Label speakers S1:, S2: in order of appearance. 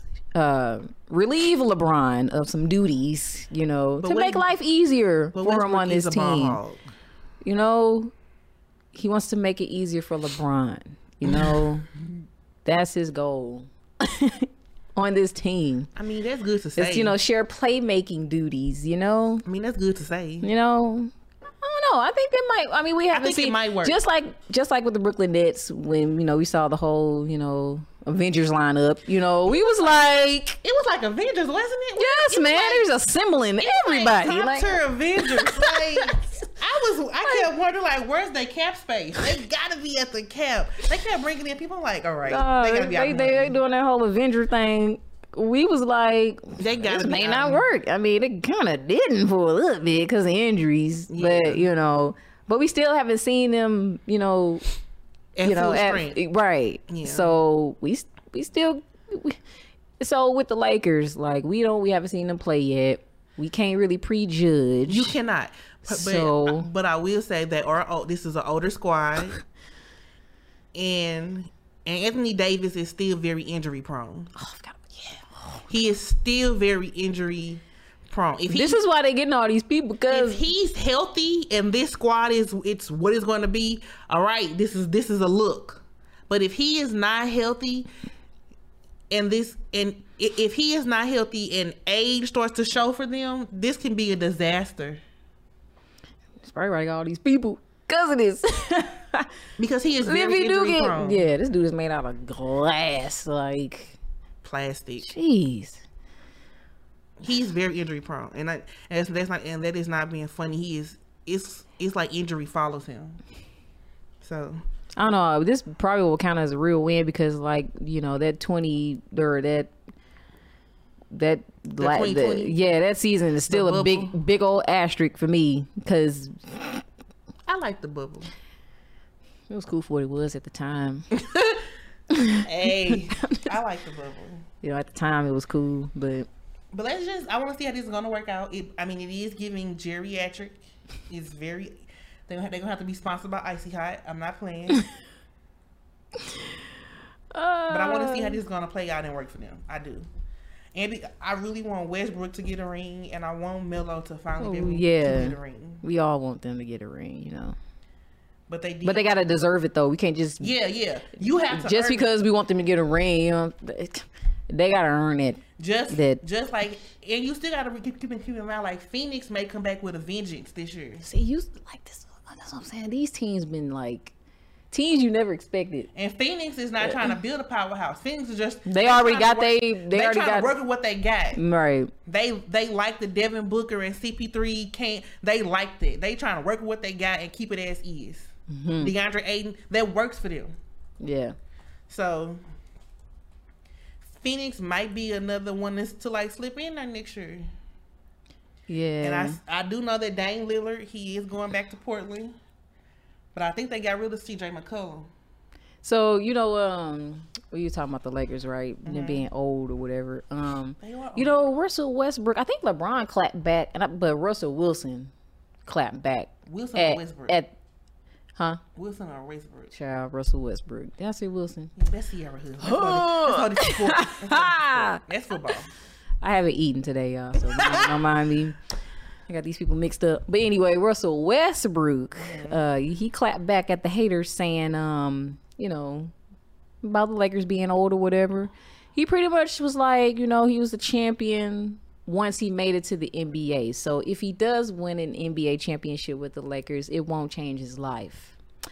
S1: uh, relieve LeBron of some duties, you know,
S2: But
S1: to
S2: West-
S1: make life easier for him on
S2: is
S1: this team. You know, he wants to make it easier for LeBron. You know, that's his goal on this team.
S2: I mean, that's good to say.
S1: It's you know share playmaking duties. You know,
S2: I mean, that's good to say.
S1: you know. I don't know. I think it might. I mean, we haven't
S2: think it might work.
S1: just like just like with the Brooklyn Nets when you know we saw the whole you know Avengers lineup. You know, we was like,
S2: It was like Avengers, wasn't it?
S1: yes,
S2: It
S1: man.
S2: like-
S1: There's assembling everybody.
S2: Like,
S1: Like,
S2: top tier Avengers. Like I was, I kept wondering, like, where's their cap space? They gotta be at the cap. They kept bringing in people. like, all right,
S1: uh,
S2: they
S1: they,
S2: gotta be
S1: they,
S2: of
S1: they doing that whole Avenger thing. We was like,
S2: They gotta
S1: this may not work. I mean, it kind of didn't for a little bit because of injuries,
S2: Yeah.
S1: but you know, but we still haven't seen them. You know,
S2: At
S1: you know, at- right.
S2: Yeah.
S1: So we we still we, so with the Lakers, like we don't we haven't seen them play yet. We can't really prejudge.
S2: You cannot. But, but-
S1: So-
S2: but I will say that our oh, this is an older squad, and and Anthony Davis is still very injury prone.
S1: Oh, forgot- yeah.
S2: He is still very injury prone. If he,
S1: This is why they're getting all these people
S2: if
S1: because
S2: he's healthy and this squad is it's what it's going to be, all right. This is this is a look. But if he is not healthy, and this and if he is not healthy and age starts to show for them, this can be a disaster
S1: it's probably why got all these people because of this.
S2: because he is
S1: if
S2: very
S1: you do
S2: injury
S1: get
S2: prone.
S1: yeah, this dude is made out of glass. Like,
S2: Plastic.
S1: jeez.
S2: He's very injury prone, and I, and that's, that's not and that is not being funny. He is. It's it's like injury follows him. So
S1: I don't know. This probably will count as a real win because, like, you know, that twenty or that that, la- the yeah, that season is still a big, big old asterisk for me because
S2: I like the bubble.
S1: it was cool for what it was at the time.
S2: Hey, I like the bubble.
S1: You know, at the time it was cool, but
S2: But let's just, I want to see how this is going to work out. It, I mean, it is giving geriatric. It's very, they're going to have to be sponsored by Icy Hot. I'm not playing. but I want to see how um. this is going to play out and work for them. I do. And I really want Westbrook to get a ring, and I want Melo to finally
S1: Oh,
S2: be able
S1: yeah.
S2: to get a ring.
S1: we all want them to get a ring, you know.
S2: But they did.
S1: But they gotta deserve it though. We can't just
S2: yeah, yeah. You have to
S1: just
S2: earn it.
S1: because we want them to get a ring. You know, they gotta earn it.
S2: just
S1: that-
S2: just like, and you still got to keep, keep, keep in mind, like Phoenix may come back with a vengeance this year.
S1: See, you like this. That's what I'm saying. These teams been like teams you never expected.
S2: And Phoenix is not trying to build a powerhouse. Phoenix is just
S1: They already got they- they already
S2: trying
S1: got-
S2: to work with what they got.
S1: Right.
S2: They they like the Devin Booker and CP3 can't they liked it. They trying to work with what they got and keep it as is.
S1: Mm-hmm.
S2: DeAndre Ayton that works for them.
S1: Yeah.
S2: So Phoenix might be another one that's to like slip in there next year.
S1: Yeah.
S2: And I I do know that Dame Lillard he is going back to Portland. But I think they got rid of CJ McCollum.
S1: so you know, um, when you talking about the Lakers, right? Them being old or whatever. Um, you know, Russell Westbrook. I think LeBron clapped back, and I, but Russell Wilson, clapped back
S2: Wilson
S1: at,
S2: Westbrook?
S1: at huh?
S2: Wilson or Westbrook?
S1: Child Russell Westbrook. Did I say Wilson?
S2: Yeah, that's Ciara Hood. That's all this- that's all this sport. That's, all this sport. That's football.
S1: I haven't eaten today, y'all, so don't don't mind me. I got these people mixed up. But anyway, Russell Westbrook, uh, he clapped back at the haters saying, um, you know, about the Lakers being old or whatever. He pretty much was like, you know, he was the champion once he made it to the NBA. So if he does win an NBA championship with the Lakers, it won't change his life.